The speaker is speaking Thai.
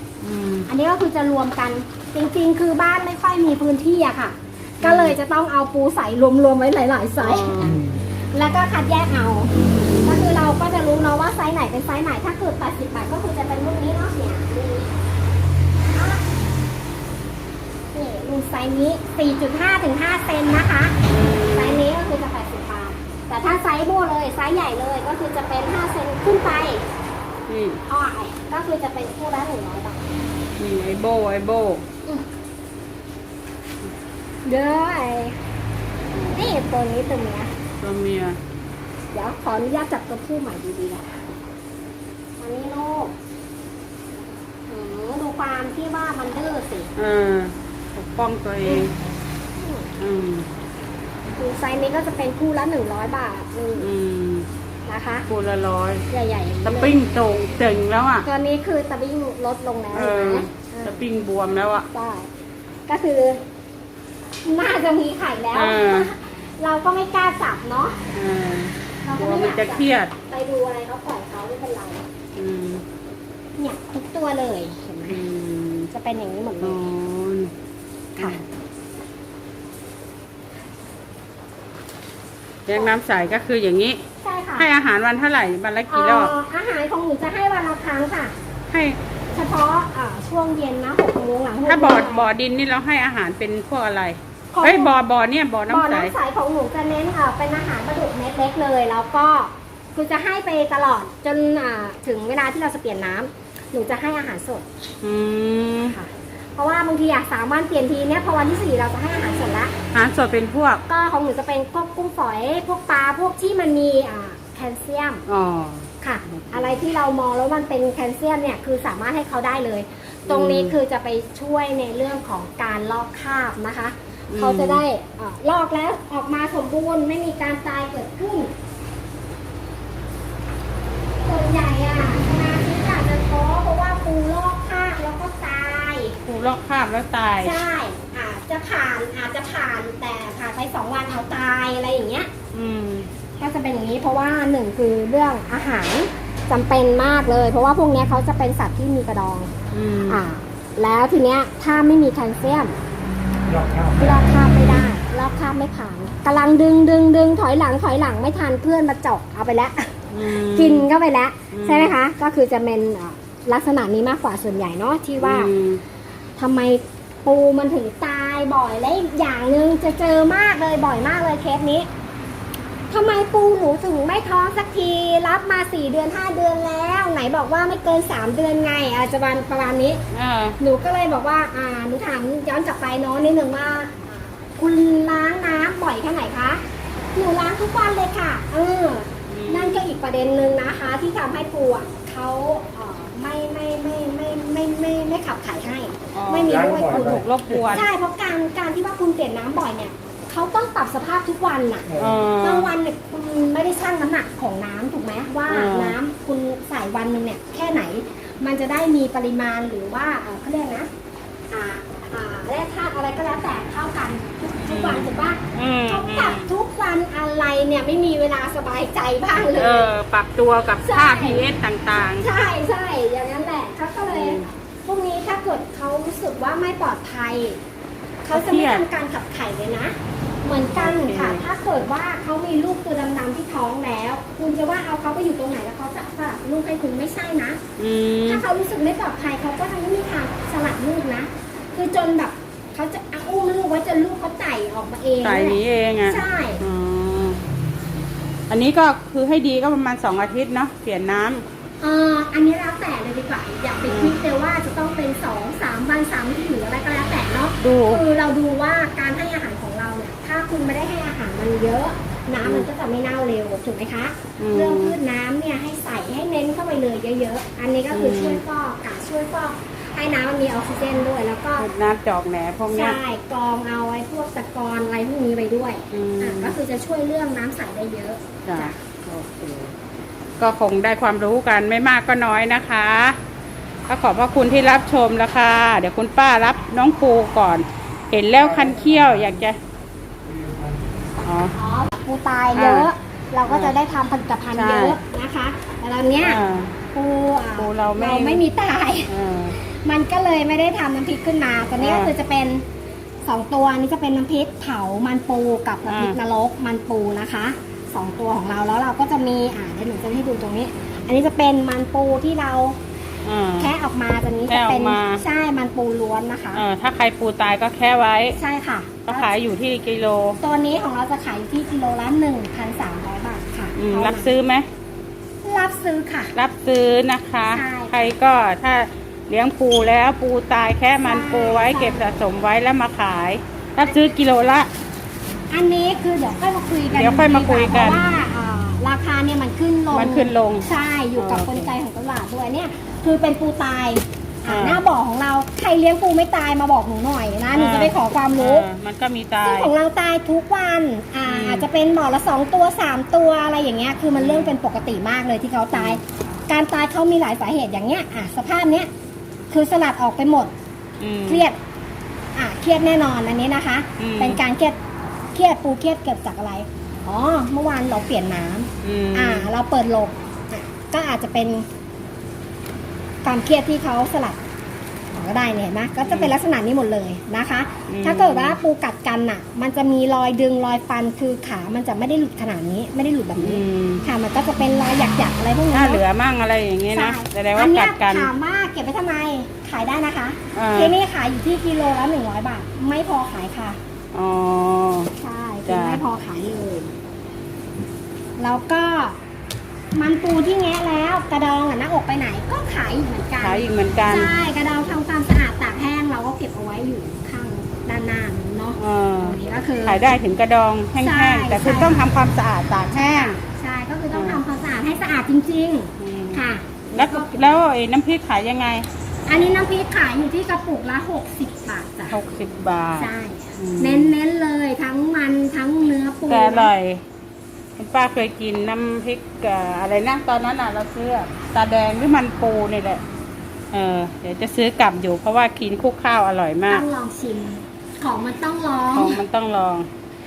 อืม อันนี้ก็คือจะรวมกัน จริงๆ คือบ้านไม่ค่อยมีพื้นที่อะค่ะ ก็เลยจะต้องเอาปูใส่รวมๆไว้หลายๆไซส์อืมแล้วก็คัดแยกเอา ก็คือเราก็จะรู้เนาะว่าไซส์ไหนเป็นไซส์ไหน ถ้าเกิด 80 บาทก็คือจะเป็นรุ่นนี้เนาะเนี่ยรุ่นนี้อะนี่รุ่นไซส์นี้ 4.5ถึง5เซนนะคะ ไซส์นี้ก็คือจะ 80บาท แต่ถ้าไซส์โบเลยไซส์ใหญ่เลยก็คือจะเป็น5เซนขึ้นไปนี่อ้อยก็คือจะเป็นคู่ละ100บาทนี่ไอโบไอโบเด้อไอ้นี่ตัวนี้ตัวเมียตัวเมียเดี๋ยวขออนุญาตจับตัวผู้ใหม่ดีๆนะอันนี้โลกหือดูความที่ว่ามันดื้อสิ เออปกป้องตัวเอง อืม ดูไซส์นี้ก็จะเป็นคู่ละหนึ่งร้อยบาทนี่อืมนะคะคูละร้อยใหญ่ๆอย่างนี้ตะเลยปิ้งโต่งเจ๋งแล้วอะ ตัวนี้คือตะบิ้งลดลงแล้วเอเห็นอไหมเอสปริงบวมแล้วอะ ใช่ก็คือ น่าจะมีไข่แล้ว เออ เราก็ไม่กล้าจับเนาะเออเรากก็ลัวไม่มันอยากจะเครียด ไปดูอะไรเขาปล่อยเขาไม่เป็นไรอืมเนี่ยทุกตัวเลยเห็นไหมอืมจะเป็นอย่างนี้หมดเลอ๋อย ค่ะ ลี้ยงน้ำใสก็คืออย่างนี้ ใช่ค่ะให้อาหารวันเท่าไหร่วันละกี่รอบ เอาหารของหนูจะให้วันละครั้งค่ะ ให้ เฉพาะอ่าช่วงเย็นนะหกโมงหลังหกโมงถ้าบ่อบ่อดินนี่เราให้อาหารเป็นพวกอะไรของเฮ้ยบ่อบ่อเนี่ยบ่อบ่อน้ำใส น้ำใสของหนูจะเน้นอ่าเป็นอาหารปลาดุกเม็ดเล็กเลย แล้วก็คือจะให้ไปตลอดจนอ่าถึงเวลาที่เราจะเปลี่ยนน้ำหนูจะให้อาหารสดอืมค่ะเพราะว่า บางทีอะสามวันเปลี่ยนทีเนี่ยพอวันที่สี่เราจะให้อาหารสดละ อาหารสดเป็นพวก ก็ของหนูจะเป็นพวกกุ้งฝอย พวกปลาพวกที่มันมีอ่าแคลเซียมอ๋อ ค่ะ อะไรที่เรามองแล้วมันเป็นแคลเซียมเนี่ยคือสามารถให้เขาได้เลย ตรงนี้คือจะไปช่วยในเรื่องของการลอกคราบนะคะ อืม เขาจะได้อ่าลอกแล้วออกมาสมบูรณ์ไม่มีการตายเกิดขึ้นส่วนใหญ่อะสมาชิกอาจจะท้อเพราะว่าปูลอกคราบแล้วก็ตาย ปูลอกคราบแล้วตาย ใช่อาจจะผ่านอาจจะผ่านแต่ผ่านไปสองวันเอาตายอะไรอย่างเงี้ย อืม ก็จะเป็นอย่างนี้เพราะว่าหนึ่งคือเรื่องอาหารจำเป็นมากเลย เพราะว่าพวกเนี้ยเขาจะเป็นสัตว์ที่มีกระดอง อืม อ่า แล้วทีเนี้ยถ้าไม่มีแคลเซียมรอบข้าวลอกคราบไม่ได้ลอกคราบไม่ผ่านกำลังดึงดึงดึงถอยหลังถอยหลังไม่ทันเพื่อนมาเจาะเอาไปแล้ว อืม กินเข้าไปแล้ว อืม ใช่ไหมคะ ก็คือจะเป็นอ่าลักษณะนี้มากกว่าส่วนใหญ่เนาะที่ว่า อืม ทำไมปูมันถึงตายบ่อยและอีกอย่างหนึ่งจะเจอมากเลยบ่อยมากเลยเคสนี้ทำไมปูหนูถึงไม่ท้องสักที รับมาสี่เดือนห้าเดือนแล้ว ไหนบอกว่าไม่เกินสามเดือนไงอาจจะวันประมาณนี้อ่าหนูก็เลยบอกว่า อ่าหนูถามย้อนกลับไปเนาะนิดนึงว่า คุณล้างน้ำบ่อยแค่ไหนคะหนูล้างทุกวันเลยค่ะเออนั่นก็อีกประเด็นหนึ่งนะคะ ที่ทำให้ปูอะเขาเอ่อ ไม่ไม่ไม่ไม่ไม่ไม่ไม่ขับขายให้ ไม่มีด้วยคุณถูกรบกวนใช่เพราะการการที่ว่าคุณเปลี่ยนน้ำบ่อยเนี่ยเขาต้องปรับสภาพทุกวันน่ะบางวันเนี่ยคุณไม่ได้ชั่งน้ำหนักของน้ำถูกไหมว่าน้ำคุณใส่วันหนึ่งเนี่ยแค่ไหน มันจะได้มีปริมาณหรือว่าเขาเรียกนะ แร่ธาตุอะไรก็แล้วแต่เท่ากันทุกทุกวันถูกปะอืมเขาอืปรับมทุกวันอะไรเนี่ยไม่มีเวลาสบายใจบ้างเลเอย อปรับตัวกับใช่ค่า pH ต่างใช่ใช่อย่างนั้นแหละเขาก็เลยอืมพวกนี้ถ้าเกิดเขารู้สึกว่าไม่ปลอดภัย เขาจะเครีไม่ยดทำการขับไข่เลยนะ เหมือนกันค่ะโอเคถ้าเกิดว่าเขามีลูกตัวดำๆที่ท้องแล้ว คุณจะว่าเอาเขาไปอยู่ตรงไหนแล้วเขาจะสลัดลูกให้คุณไม่ใช่นะ ๆ อืม ถ้าเขารู้สึกไม่ปลอดภัยเขาก็จะไม่มีทางสลัดลูกนะ คือจนแบบเขาจะเอาอุ้มลูกไว้จนลูกเขาไต่ออกมาเองใส่นี้เองอะใช่อ๋ออันนี้ก็คือให้ดีก็ประมาณสองอาทิตย์เนาะเปลี่ยนน้ำเอ่ออันนี้แล้วแต่เลยดีกว่าอย่าไปคิดเลยว่าจะต้องเป็นสองสามวันสามที่หรืออะไรก็แล้วแต่เนาะ ดู คือเราดูว่าการให้อาหารของเราเนี่ย ถ้าคุณไม่ได้ให้อาหารมันเยอะ น้ำมันก็จะไม่เน่าเร็วถูกไหมคะอืมเรื่องพืชน้ำเนี่ยให้ใส่ให้เน้นเข้าไปเลยเยอะๆ อันนี้ก็คืออม ช่วยฟอกกะช่วยฟอก ให้น้ำมันมีออกซิเจนด้วย แล้วก็น้ำจอกแหนพวกเนี้ย ใช่กรองเอาไอ้พวกตะกอนอะไรพวกนี้ไปด้วยอืม อะก็คือจะช่วยเรื่องน้ำใสได้เยอะจ้ะจ้ะ โอเคก็คงได้ความรู้กันไม่มากก็น้อยนะคะก็ขอบพระคุณที่รับชมแล้วค่ะ เดี๋ยวคุณป้ารับน้องปูก่อน เห็นแล้วคันเขี้ยวอยากจะอ๋อ อ๋อปูตายเยอะเราก็จะได้ทำผลิตภัณฑ์ใช่ เยอะนะคะ แต่ตอนเนี้ยอ่า ปูอะปูเราไม่ไม่มีตายเออ มันก็เลยไม่ได้ทำน้ำพริกขึ้นมาตอนนี้ก็อ่าคือจะเป็นสองตัวนี้จะเป็นน้ำพริกเผามันปูกับน้ำพริกอ่านรกมันปูนะคะสองตัวของเราแล้วเราก็จะมีอ่าเดี๋ยวหนูจะให้ดูตรงนี้ อันนี้จะเป็นมันปูที่เราอ่าแค่ออกมาตัวนี้แค่จะออกเป็นมา ใช่มันปูล้วนนะคะ เออถ้าใครปูตายก็แค่ไว้ ใช่ค่ะ ก็ขายอยู่ที่กิโลตัวนี้ของเราจะขายอยู่ที่กิโลละ1,300 บาทค่ะอืมเท่านั้นรับซื้อไหมรับซื้อค่ะ รับซื้อนะคะ ใช่ ใครก็ถ้า เลี้ยงปูแล้วปูตายแค่มันใช่ปูไว้ใช่เก็บสะสมไว้แล้วมาขายรับซื้อกิโลละ อันนี้คือเดี๋ยวค่อยมาคุยกันเดี๋ยวค่อยมาคุยกันเพราะว่าอ่าราคาเนี่ยมันขึ้นลงมันขึ้นลงใช่อยู่กับโอเคกลไกของตลาดด้วยเนี่ย คือเป็นปูตายอ่าอ่าหน้าบ่อของเราใครเลี้ยงปูไม่ตายมาบอกหนูหน่อยนะหนูอ่า จะไปขอความรู้เออมันก็มีตาซึ่งย ของเราตายทุกวันอ่าอืม อาจจะเป็นบ่อละสองตัวสามตัวอะไรอย่างเงี้ย คือมันเรื่องเป็นปกติมากเลยที่เขาตาย การตายเขามีหลายสาเหตุอย่างเงี้ยอะสภาพเนี้ย คือสลัดออกไปหมด อืม เครียด อะ เครียดแน่นอนอันนี้นะคะ อืม เป็นการเครียด เครียดปูเครียดเกิดจากอะไร อ๋อ เมื่อวานเราเปลี่ยนน้ำ อืมอ่า เราเปิดหลบอะก็อาจจะเป็นความเครียดที่เขาสลัดออ กก็ได้เนี่ยเห็นไหมก็จะเป็นลักษณะนี้หมดเลยนะคะ ถ้าเกิดว่าปูกัดกันน่ะ มันจะมีรอยดึงรอยฟันคือขามันจะไม่ได้หลุดขนาดนี้ ไม่ได้หลุดแบบอืนี้มค่ะมันก็จะเป็นรอยหยักๆอะไรพวกนี้ถ้าเนอะเหลือมั่งอะไรอย่างเงี้ยนะแสดงอัว่านเนี้กัยดกันถามว่าเก็บไปทำไมขายได้นะคะอ่าที่นี่ขายอยู่ที่กิโลละหนึ่งร้อยบาท ไม่พอขายค่ะอ๋อใช่คือจ้ะไม่พอขายเลยแล้วก็ มันปูที่แงะแล้วกระดองกับหน้าอกไปไหนก็ขายอีกเหมือนกันขายอีกเหมือนกัน ใช่กระดองทำความสะอาดตากแห้งเราก็เก็บเอาไว้อยู่ข้างด้านหน้านู้นเนาะเออ ตรงนี้ก็คือ ขายได้ถึงกระดองแห้ใช่งๆ แต่คุณใช่ ต้องทำความสะอาดตากแห้งใช่ก็คือต้องทำความสะอาดให้สะอาดจริง อืมๆ ค่ะ แล้วแล้วไอ้น้ำพริกขายยังไง อันนี้น้ำพริกขายอยู่ที่กระปุกละ 60 บาทจ้ะหกสิบบาท ใช่อืมเน้นๆเลยทั้งมันทั้งเนื้อปูแต่อร่อย คุณป้าเคยกินน้ำพริกเอ่ออะไรนะตอนนั้นน่ะเราซื้อตาแดงหรือมันปูนี่แหละ เออ เดี๋ยวจะซื้อกลับอยู่เพราะว่ากินคลุกข้าวอร่อยมาก ต้องลองชิม ของมันต้องลอง ของมันต้องลอง